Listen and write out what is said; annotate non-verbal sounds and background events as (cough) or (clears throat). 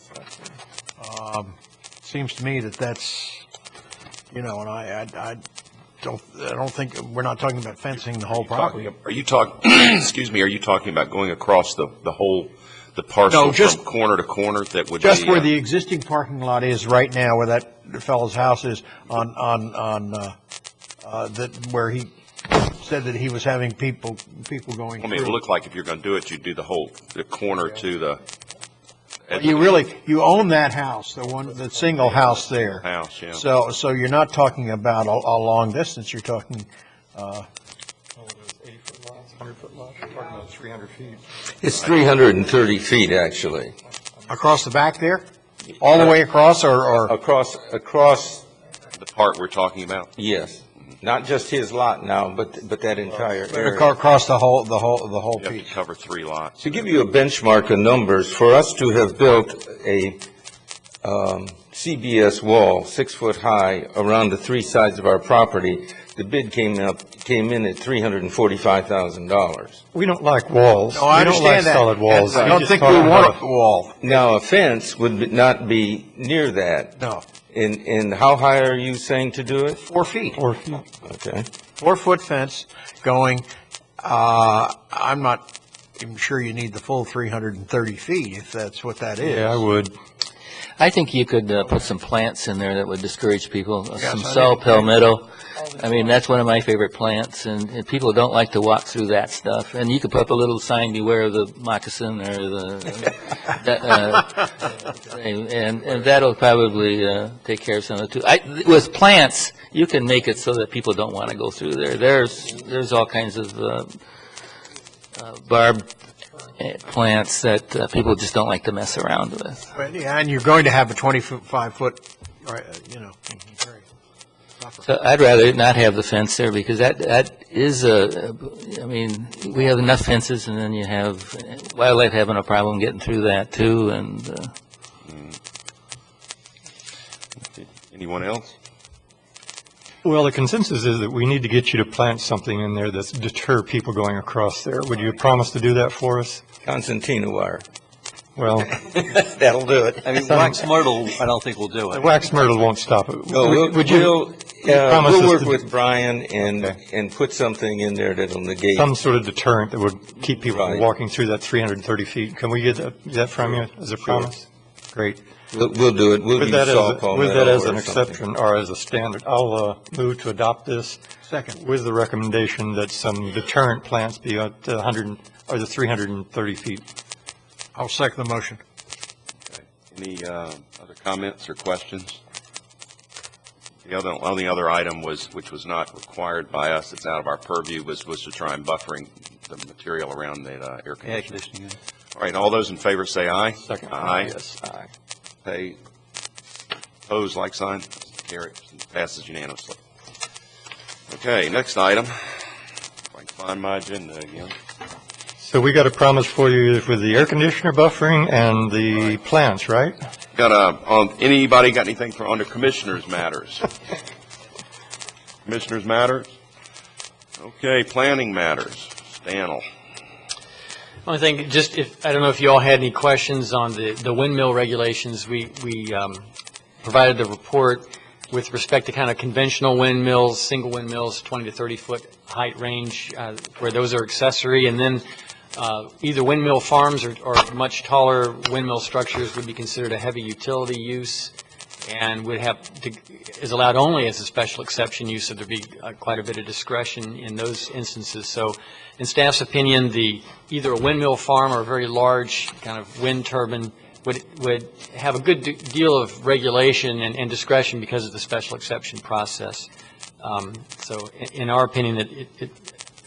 Um, Seems to me that that's, you know, and I, I, I don't, I don't think, we're not talking about fencing the whole property. Are you talking, (clears throat) excuse me, are you talking about going across the, the whole, the parcel just- from corner to corner that would be? Just where uh, the existing parking lot is right now, where that fellow's house is on, on, on, uh, uh, that, where he said that he was having people, people going uh, I through. mean, it looked like if you're going to do it, you'd do the whole, the corner to the. at You the really, you own that house, the one, the single house there. House, yeah. So, so you're not talking about a, a long distance, you're talking, It's 330 feet, actually, across the back there? All the way across, or, or, across, across, The part we're talking about? yes, not just his lot now, but, but that entire aco- area. across the whole, the whole, the whole You have to piece? cover three lots. To give you a benchmark of numbers, for us to have built a um, CBS wall, six foot high, around the three sides of our property, the bid came up, came in at $345,000. We don't like walls. No, I We don't like understand that. solid walls. I don't just think we talk about- want a wall, Now, a fence would be- not be near that. no. And, and how high are you saying to do it? Four feet, Or, Okay. four-foot fence going, uh, I'm not even sure you need the full 330 feet, if that's what that is. yeah, I would. I think you could uh, put some plants in there that would discourage people, uh, Yes, some I saw do. palmetto. I mean, that's one of my favorite plants, and and people don't like to walk through that stuff. And you could put up a little sign, beware of the moccasin or the, that, uh, and and that'll probably uh, take care of some of it, too. I- With plants, you can make it so that people don't want to go through there. There's, there's all kinds of uh, uh, barbed uh, plants that uh, people just don't like to mess around with. But, yeah, And you're going to have a 25-foot, uh, you know, area. So I'd rather not have the fence there, because that, that is a, I mean, we have enough fences, and then you have wildlife having a problem getting through that, too, and, uh, Anyone else? Well, the consensus is that we need to get you to plant something in there that's deter people going across there. Would you promise to do that for us? Constantina wire. Well, That'll do it. I mean, Wax Myrtle, I don't think will do the it. wax myrtle won't stop it. No, we'll, Would- Would you, we'll, uh, promise we'll us work to- with Brian and, and put something in there that'll negate. some sort of deterrent that would keep people from Right. walking through that 330 feet? Can we get that, that from you as a promise? Great. We'll, we'll do it. We'll With use that saw as, with that palmetto as an or something. exception or as a standard, I'll uh, move to adopt this Second. with the recommendation that some deterrent plants be at the 100, and- or the 330 feet. I'll second the motion. Any uh, other comments or questions? The other, only other item was, which was not required by us, it's out of our purview, was, was to try and buffering the material around the uh, air conditioning. Air conditioning. yeah. All right, all those in favor say aye. Second. Aye. Yes, aye. Pay, pose like sign, carry, passes unanimously. Okay, next item. If I can find my agenda again. So we got a promise for you with the air conditioner buffering and the plants, right? Got a, on, anybody got anything for, under commissioners' matters? Commissioners' matters? Okay, planning matters. Stanel. Only thing, just if, I don't know if you all had any questions on the, the windmill regulations. We, we um, provided the report with respect to kind of conventional windmills, single windmills, 20 to 30 foot height range, uh, where those are accessory. And then uh, either windmill farms or, or much taller windmill structures would be considered a heavy utility use and would have, to is allowed only as a special exception use, so there'd be uh, quite a bit of discretion in those instances. So in staff's opinion, the, either a windmill farm or a very large kind of wind turbine would, would have a good de- deal of regulation and and discretion because of the special exception process. Um, So i- in our opinion, that it, it-